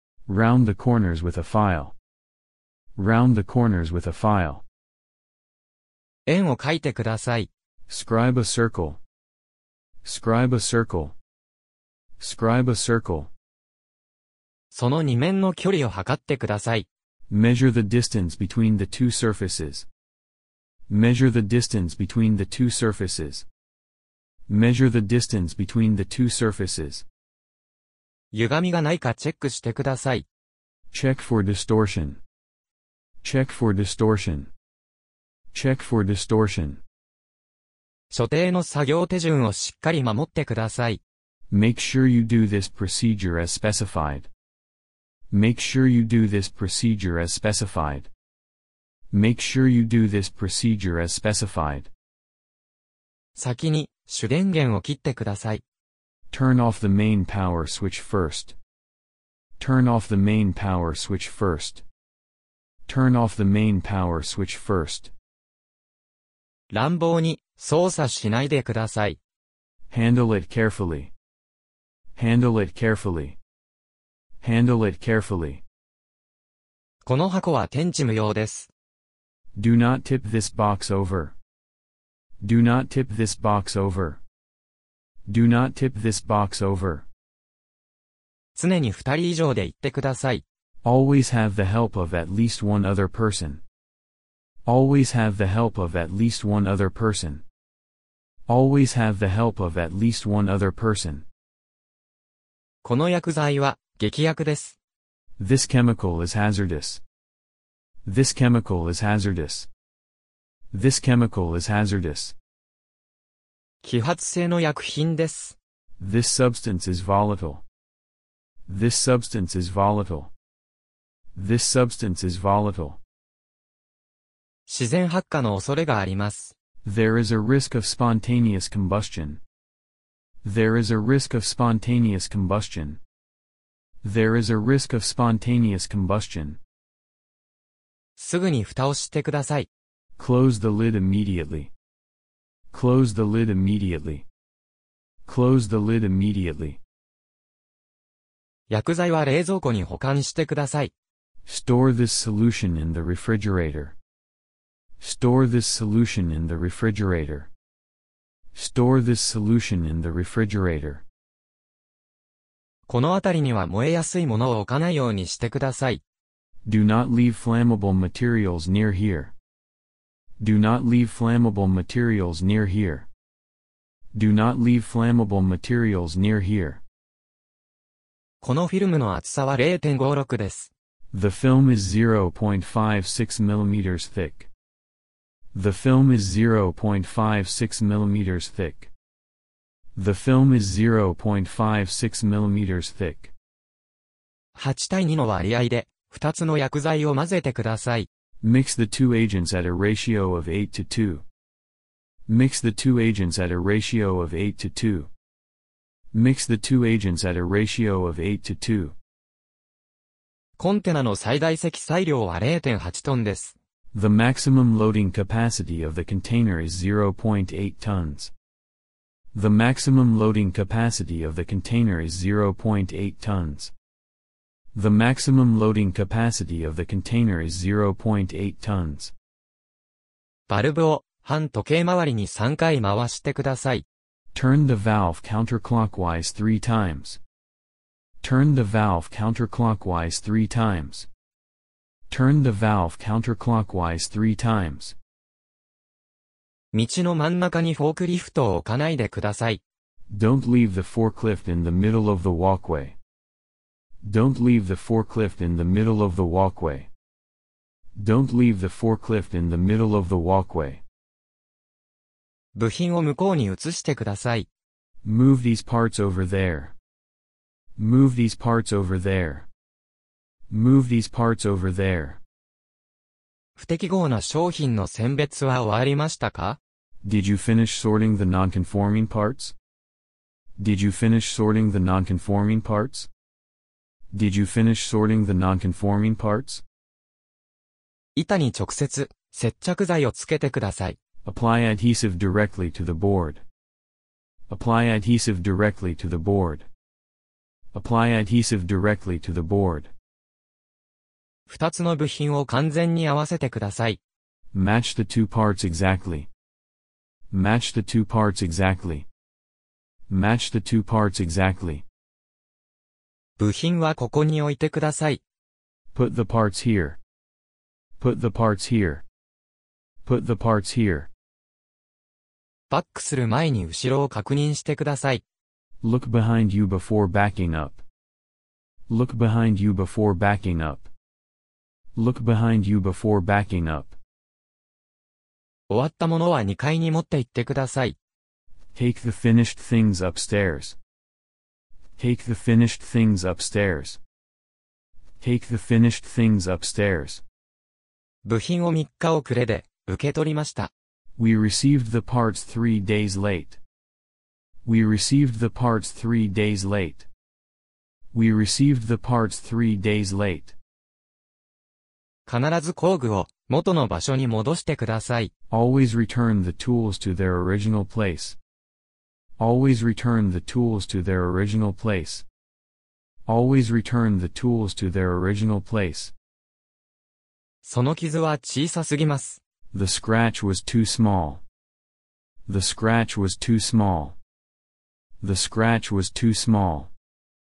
Round the corners with a file. Round the corners with a file. 円を描いてください。 Scribe a circle. Scribe a circle. Scribe a circle. その二面の距離を測ってください。 Measure the distance between the two surfaces. Measure the distance between the two surfaces. Measure the distance between the two surfaces. 歪みがないかチェックしてください。 Check for distortion. Check for distortion. Check for distortion. 所定の作業手順をしっかり守ってください。 Make sure you do this procedure as specified. Make sure you do this procedure as specified. Make sure you do this procedure as specified. 先に、主電源を切ってください。 Turn off the main power switch first. Turn off the main power switch first. Turn off the main power switch first. 乱暴に、操作しないでください。 Handle it carefully. Handle it carefully. Handle it carefully. この箱は天地無用です。 Do not tip this box over. Do not tip this box over. Do not tip this box over. 常に二人以上で言ってください。 Always have the help of at least one other person. Always have the help of at least one other person. Always have the help of at least one other person. この薬剤は、劇薬です。 This chemical is hazardous. This chemical is hazardous. This chemical is hazardous. 揮発性の薬品です。 This substance is volatile. This substance is volatile. This substance is volatile. 自然発火の恐れがあります。 There is a risk of spontaneous combustion. There is a risk of spontaneous combustion. There is a risk of spontaneous combustion. すぐに蓋をしてください。 Close the lid immediately. Close the lid immediately. Close the lid immediately. 薬剤は冷蔵庫に保管してください。 Store this solution in the refrigerator. Store this solution in the refrigerator. Store this solution in the refrigerator. この辺りには燃えやすいものを置かないようにしてください。 Do not leave flammable materials near here. Do not leave flammable materials near here. Do not leave flammable materials near here. このフィルムの厚さは0.56です。 The film is 0.56 millimeters thick. The film is 0.56 millimeters thick. The film is 0.56 millimeters thick. 8対2の割合で、2つの薬剤を混ぜてください。 Mix the two agents at a ratio of 8 to 2. Mix the two agents at a ratio of 8 to 2. Mix the two agents at a ratio of 8 to 2. コンテナの最大積載量は0.8トンです。 The maximum loading capacity of the container is 0.8 tons. The maximum loading capacity of the container is 0.8 tons. The maximum loading capacity of the container is 0.8 tons. バルブを、半時計回りに3回回してください。 Turn the valve counterclockwise three times. Turn the valve counterclockwise three times. Turn the valve counterclockwise three times. 道の真ん中にフォークリフトを置かないでください。 Don't leave the forklift in the middle of the walkway. Don't leave the forklift in the middle of the walkway. Don't leave the forklift in the middle of the walkway. 部品を向こうに移してください。 Move these parts over there. Move these parts over there. Move these parts over there. 不適合な商品の選別は終わりましたか Did you finish sorting the nonconforming parts? Did you finish sorting the nonconforming parts? Did you finish sorting the nonconforming parts? 板に直接、接着剤をつけてください。 Apply adhesive directly to the board. Apply adhesive directly to the board. Apply adhesive directly to the board. 二つの部品を完全に合わせてください。 Match the two parts exactly. Match the two parts exactly. Match the two parts exactly. 部品はここに置いてください。 Put the parts here. Put the parts here. Put the parts here. バックする前に後ろを確認してください。 Look behind you before backing up. Look behind you before backing up. Look behind you before backing up. 終わったものは2階に持って行ってください。 Take the finished things upstairs. Take the finished things upstairs. Take the finished things upstairs. 部品を3日遅れで、受け取りました。 We received the parts three days late. We received the parts three days late. We received the parts three days late. 必ず工具を、元の場所に戻してください。 Always return the tools to their original place. Always return the tools to their original place. Always return the tools to their original place. その傷は小さすぎます。 The scratch was too small. The scratch was too small. The scratch was too small.